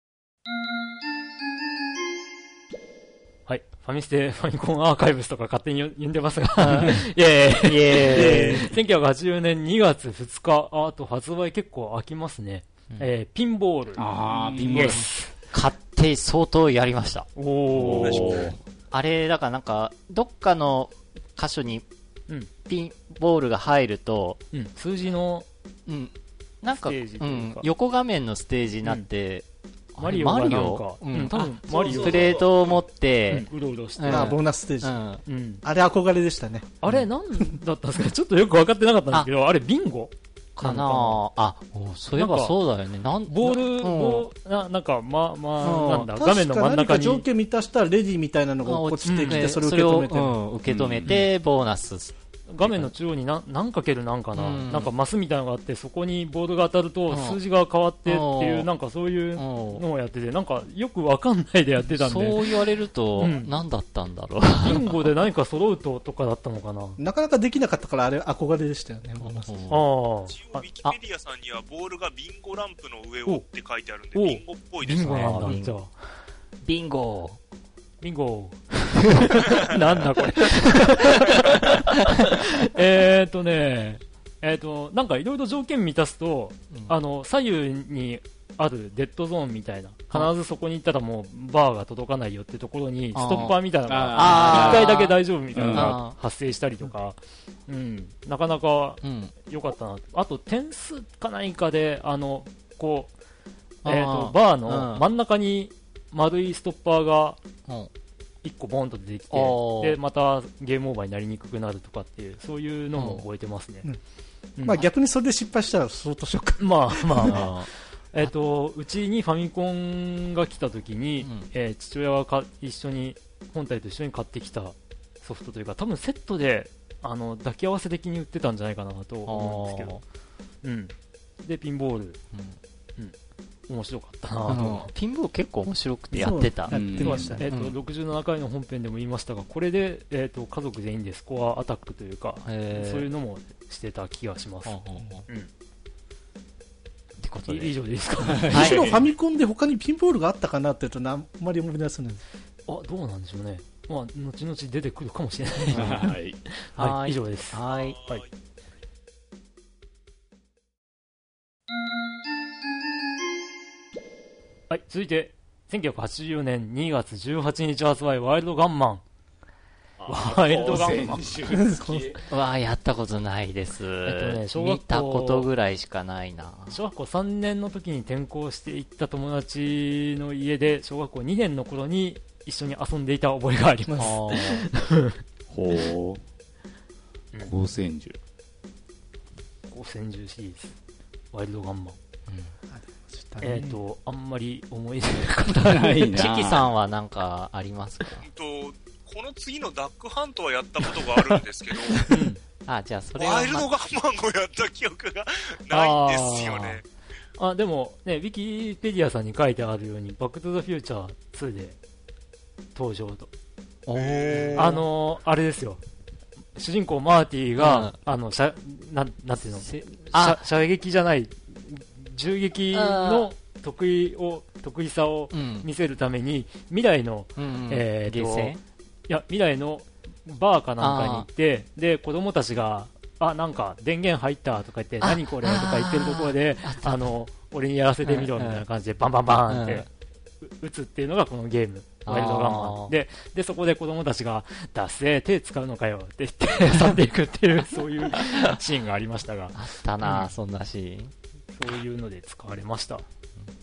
はい。ファミステ、ファミコンアーカイブスとか勝手に呼んでますが、 イェーイイエーイ。 1980年2月2日、ああと発売結構空きますね。うんえーピンボール。あー、ピンイボーエル。ス。買って相当やりました。おおー。あれ、だからなんか、どっかの箇所にうんピンボールが入ると、うん、数字のうん、なんかステージとういうかん、横画面のステージになって、あマれリオがなんか、ううん、ん多分マリオプレートを持って、うんうろうろして、うんまあ、ボーナスステーうジ。んうん、あれ憧れでしたね。あれなんだったんですかちょっとよく分かってなかったんですけど、あれビンゴかななのああ、おそういえばそうだよね。なんボールうんを、ななんか、ま、ま、うなんだ、画面の真ん中確か何か条に、件満たしたらレディみたいなのがあ落ちてきうて、んそれを受け止めてそれをうん受け止めて、ボーナス。画面の中央に何、何かけるなんかな、うんなんかマスみたいなのがあって、そこにボールが当たるとうん数字が変わってっていうう、んなんかそういううんのをやってて、なんかよく分かんないでやってたんで、そう言われるとう、ん何だったんだろう。ビンゴで何か揃うととかだったのかな。なかなかできなかったから、あれ憧れでしたよね、ボーナス。あー一応、あウィキペディアさんには、ボールがビンゴランプの上をって書いてあるんで、おビンゴっぽいでビすンゴね。なんだ、じゃあ。ビンゴビンゴなんだこれ。えーっとね、えーっと、なんかいろいろ条件満たすと、あの、左右にあるデッドゾーンみたいな、必ずそこに行ったらもうバーが届かないよってところに、スあートッパーみたいなのが、あ1ー回だけ大丈夫みたいなのうんが発生したりとか、うん、なかなかうん。良かったな。あと、点数か何かで、あの、こう、えーっあと、ーバーうのん真ん中に丸いストッパーが、うん一個ボンと出てきあーてでまたゲームオーバーになりにくくなるとかっていうそういうのも覚えてますね、うんうんまあ逆にそれで失敗したら相当ショック。まあまあまあえっとうちにファミコンが来た時に、うんえー父親がか一緒に本体と一緒に買ってきたソフトというか多分セットであの抱き合わせ的に売ってたんじゃないかなと思うんですけど、うん、でピンボール面白かったなとあの、ピンボール結構面白くてやってたそう。やってましたえっね。とうん67回の本編でも言いましたが、これで、えっと家族全員でスコアアタックというか、へーそういうのもしてた気がします。うんうんってことい以で。上でいいですかむしろはファミコンで他にピンボールがあったかなって言うと、あんまり思い出せないです。 あどうなんでしょうね、まあ、後々出てくるかもしれない。ははい。い、はい以上です。はーい。はいはい、続いて、1980年2月18日発売、ワイルドガンマン。ワイルドガンマン。うわーやったことないです。っとね小学校見たことぐらいしかないな。小学校3年の時に転校していった友達の家で、小学校2年の頃に一緒に遊んでいた覚えがあります。あーほう。光線銃。こう千住シリーズ、ワイルドガンマン。ええっ、っと、と、あんまり思い出が ないチキさんはなんかありますかうんと、この次のダックハントはやったことがあるんですけど、あ、じゃあそれはま。ワイルドガンマンをやった記憶がないんですよね。あ、でも、ね、ウィキペディアさんに書いてあるように、バックトゥザフューチャー2で登場と。あのーあれですよ。主人公マーティうんが、あの、しゃ、なん、なんていうのしゃあ射撃じゃない、銃撃の得意を、得意さをうん。見せるために、未来の、うんえーとゲーセいや、未来のバーかなんかに行って、で、子供たちが、あ、なんか電源入ったとか言って、あ何これとか言ってるところで、あの、俺にやらせてみろみたいな感じで、バンバンバンって、う打つっていうのがこのゲーム。ワイルドガンマあーンでで、そこで子供たちが、だせ手使うのかよって言って、去 っていくっていう、そういうシーンがありましたが、あったな、そんなシーン。そういうので使われました。